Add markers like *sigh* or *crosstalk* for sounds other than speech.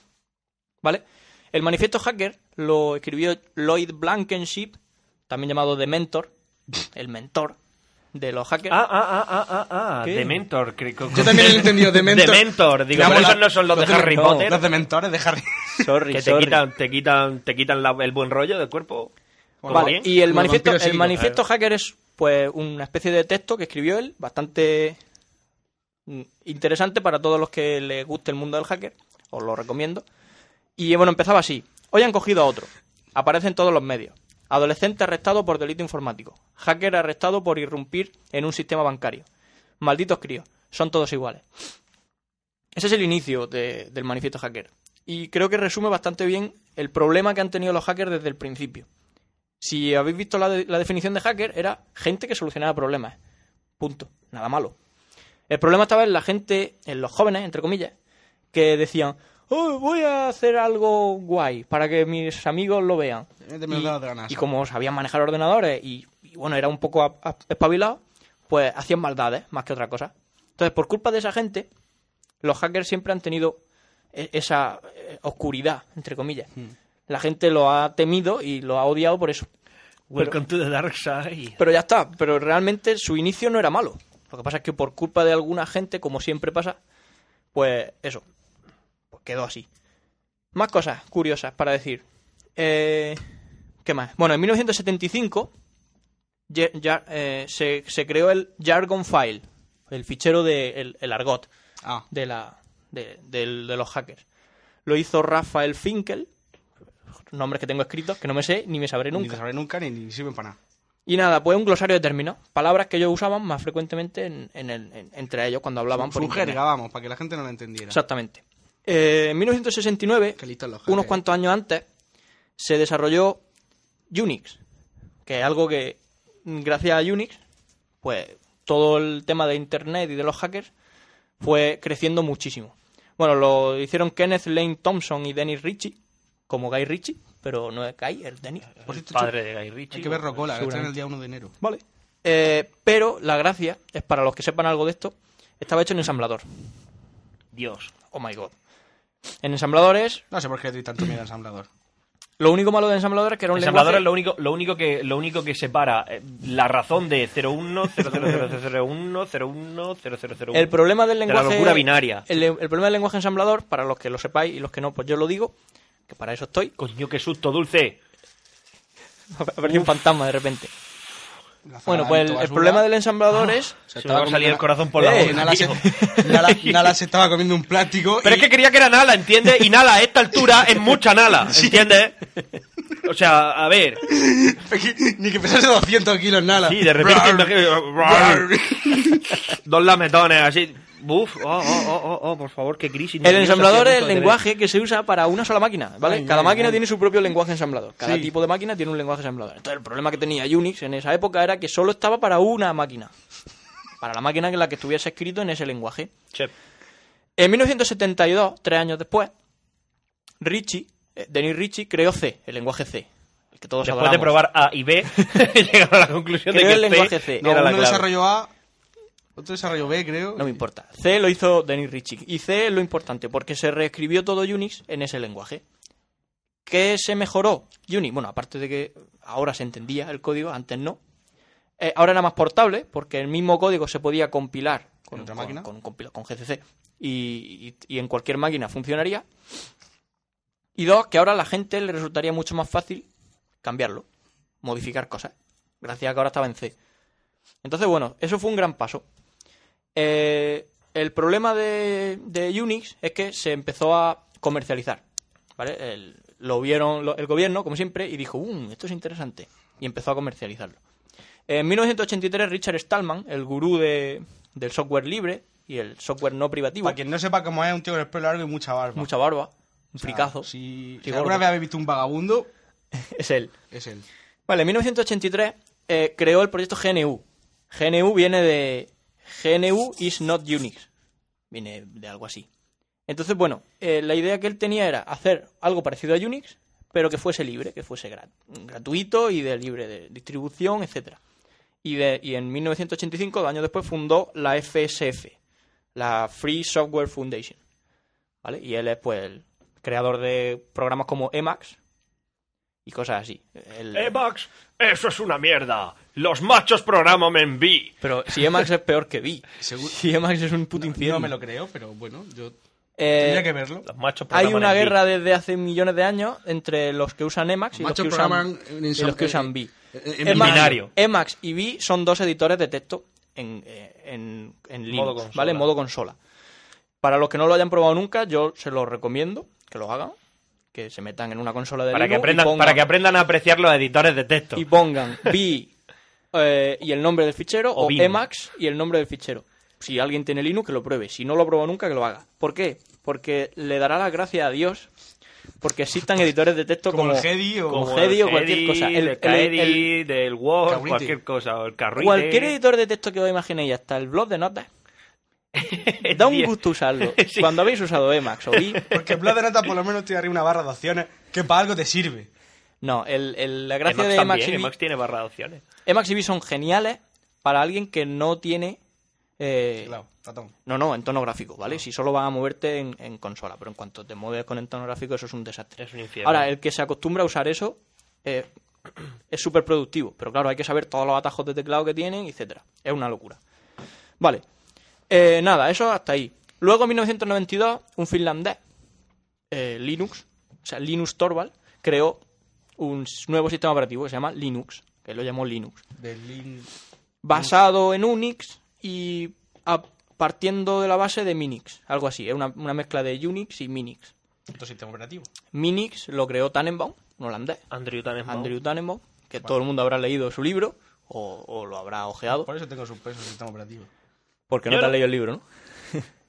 ¿Vale? El manifiesto hacker lo escribió Lloyd Blankenship, también llamado The Mentor, el mentor de los hackers. Ah, ah, ah, ah, ah, ah. ¿Qué? De Mentor. cre- co- Yo también lo he entendido, de mentor. *laughs* De Mentor, digo, Digamos, pero esos la- no son los de de- Harry no, Potter. Los de mentores de Harry. sorry, que te sorry. quitan, te quitan, te quitan la- el buen rollo del cuerpo. ¿Todo Vale, bien? y el Como el manifiesto, vampiro el Silva. manifiesto hacker es pues una especie de texto que escribió él, bastante mm, interesante para todos los que les guste el mundo del hacker, os lo recomiendo. Y bueno, empezaba así. Hoy han cogido a otro. Aparece en todos los medios. Adolescente arrestado por delito informático. Hacker arrestado por irrumpir en un sistema bancario. Malditos críos. Son todos iguales. Ese es el inicio de- del manifiesto hacker. Y creo que resume bastante bien el problema que han tenido los hackers desde el principio. Si habéis visto la, de- la definición de hacker, era gente que solucionaba problemas. Punto. Nada malo. El problema estaba en la gente, en los jóvenes, entre comillas, que decían, oh, voy a hacer algo guay para que mis amigos lo vean. Eh, de menudo de la NASA. y como sabían manejar ordenadores y, y, bueno, era un poco a- a- espabilado, pues hacían maldades más que otra cosa. Entonces, por culpa de esa gente, los hackers siempre han tenido e- esa eh, oscuridad, entre comillas. La gente lo ha temido y lo ha odiado por eso. Welcome to the dark side. Pero ya está, pero realmente su inicio no era malo. Lo que pasa es que por culpa de alguna gente, como siempre pasa, pues eso, pues quedó así. Más cosas curiosas para decir. Eh, ¿Qué más? Bueno, en 1975 ye- ya- eh, se, se creó el Jargon File, el fichero del de, el- el argot *laughs* Ah, de, la, de, del- de los hackers. Lo hizo Rafael Finkel, nombres que tengo escritos que no me sé ni me sabré nunca. nunca. Ni te sabré nunca ni, ni sirven para nada. Y nada, pues un glosario de términos. Palabras que ellos usaban más frecuentemente en, en el- en- entre ellos cuando Ah, hablaban Fue por un internet. jerga, vamos, para que la gente no la entendiera. Exactamente. Eh, en 1969, Qué listos los hackers. unos cuantos años antes, se desarrolló Unix, que es algo que, mm, gracias a Unix, pues todo el tema de Internet y de los hackers fue creciendo muchísimo. Bueno, lo hicieron Kenneth Lane Thompson y Dennis Ritchie, como Guy Ritchie, pero no es Guy, es Dennis. Por cierto, Padre de Guy Ritchie. hay que ver Rocola, que está en el día 1 de enero. Vale. Eh, pero la gracia es para los que sepan algo de esto, estaba hecho en ensamblador. Dios. Oh my god. En ensambladores, No sé por qué doy tanto miedo al ensamblador. lo único malo de ensamblador es que era un El ensamblador es lenguaje- lo único, lo único que lo único que separa eh, la razón de 01 000001 01 0001 El problema del la lenguaje locura binaria. El, el problema del lenguaje ensamblador, para los que lo sepáis y los que no, pues yo lo digo, que para eso estoy. Coño, qué susto, dulce. Ha aparecido un fantasma de repente. La Bueno, Zara pues el, Alto el Basura, problema del Ah. ensamblador es se Se me va a salir el corazón por la Eh, boca, Nala se, tío. Nala, Nala se estaba comiendo un plástico. Pero y- es que quería que era Nala, ¿entiendes? Y Nala a esta altura es mucha Nala, ¿entiendes? O sea, a ver. Ni que pesase 200 kilos, Nala. Sí, de repente Rar, imagino- rar. Dos lametones así. Buf, oh, oh, oh, oh, oh, por favor, qué crisis. El nerviosa ensamblador estoy a es el punto de tener. lenguaje que se usa para una sola máquina, ¿vale? Ay, Cada ay, máquina ay. tiene su propio lenguaje ensamblador. Cada Sí. tipo de máquina tiene un lenguaje ensamblador. Entonces, el problema que tenía Unix en esa época era que solo estaba para una máquina. Para la máquina en la que estuviese escrito en ese lenguaje. Che, En 1972, tres años después, Richie, eh, Denis Richie, creó C, el lenguaje C. El que todos después de adoramos. probar A y B, *laughs* llegaron a la conclusión Creo de que el C lenguaje C. No, era la uno clave. desarrolló A, otro desarrolló B, creo. No me importa. C lo hizo Denis Ritchie. Y C es lo importante, porque se reescribió todo Unix en ese lenguaje. ¿Qué se mejoró? Unix, bueno, aparte de que ahora se entendía el código, antes no. Eh, ahora era más portable, porque el mismo código se podía compilar con, ¿En otra con- máquina? con un compila- con GCC y, y- y en cualquier máquina funcionaría. Y dos, que ahora a la gente le resultaría mucho más fácil cambiarlo, modificar cosas, gracias a que ahora estaba en C. Entonces, bueno, eso fue un gran paso. Eh, el problema de, de Unix es que se empezó a comercializar. ¿vale? El- lo vieron lo- el gobierno, como siempre, y dijo, "Um, esto es interesante. Y empezó a comercializarlo. En 1983, Richard Stallman, el gurú de- del software libre y el software no privativo, Para quien no sepa cómo es, un tío con el pelo largo y mucha barba. mucha barba, un O sea, fricazo, Si, sí, si gordo. alguna vez habéis visto un vagabundo, *laughs* es él. es él. Vale, en 1983 eh, creó el proyecto GNU. GNU viene de GNU is not Unix. Viene de algo así. Entonces, bueno, eh, la idea que él tenía era hacer algo parecido a Unix, pero que fuese libre, que fuese gra- gratuito y de libre de distribución, etcétera. Y, de- y en 1985, dos años después, fundó la FSF, la Free Software Foundation. ¿Vale? Y él es, pues, el creador de programas como Emacs y cosas así. Él- Eh, Max, eso es una mierda. Los machos programan en B. Pero si Emacs es peor que Vi. *laughs* Seguro- Si Emacs es un puto infierno. No me lo creo, pero bueno, yo Eh, tendría que verlo. Los machos Hay programan una en B. guerra desde hace millones de años entre los que usan Emacs y los Machos que usan, programan en- en- y los que en- usan Vi. en- en Emacs- binario. Emacs y Vi son dos editores de texto en, eh, en, en Modo Linux, consola. ¿vale? En modo consola. Para los que no lo hayan probado nunca, yo se los recomiendo que lo hagan, que se metan en una consola de Para que, Linux y aprendan, pongan- para que aprendan a apreciar los editores de texto. y pongan vi eh, y el nombre del fichero O o, Vim. Emacs y el nombre del fichero. Si alguien tiene Linux, que lo pruebe. Si no lo ha probado nunca, que lo haga. ¿Por qué? Porque le dará las gracias a Dios porque existan editores de texto Como como, el Gedi o- como Como E Gedi o el E cualquier Jedi, cosa. El- del el- el- Kaedi, del Word, Cabrite. cualquier cosa. O el Carrite. cualquier *laughs* editor de texto que os imaginéis, hasta el blog de notas, da un Diez. gusto usarlo. *laughs* Sí. Cuando habéis usado Emacs o vi, *laughs* Porque en plan de notas por lo menos tiene arriba una barra de opciones que para algo te sirve. no, el- el- la gracia Emacs de Emacs también, y vi- Emacs tiene barra de opciones. Emacs y vi son geniales para alguien que no tiene eh, Claro, ratón. No, no, en tono gráfico, ¿vale? Ah. Si solo vas a moverte en, en consola, pero en cuanto te mueves con el tono gráfico, eso es un desastre. Es un infierno. Ahora, el que se acostumbra a usar eso eh, es súper productivo, pero claro, hay que saber todos los atajos de teclado que tienen, etcétera. Es una locura. Vale, Eh, nada, eso hasta ahí. Luego, en 1992, un finlandés, eh, Linux, o sea, Linus Torvald, creó un s- nuevo sistema operativo que se llama Linux, que lo llamó Linux Del link. basado en Unix y a- partiendo de la base de Minix, algo así, es una, una mezcla de Unix y Minix. Tu sistema operativo. Minix lo creó Tannenbaum, un holandés, Andrew Tannenbaum. Andrew Tannenbaum, que todo el mundo habrá leído su libro o, o lo habrá ojeado, Por eso tengo su peso el sistema operativo. porque no Yo te has no. leído el libro, ¿no? *laughs*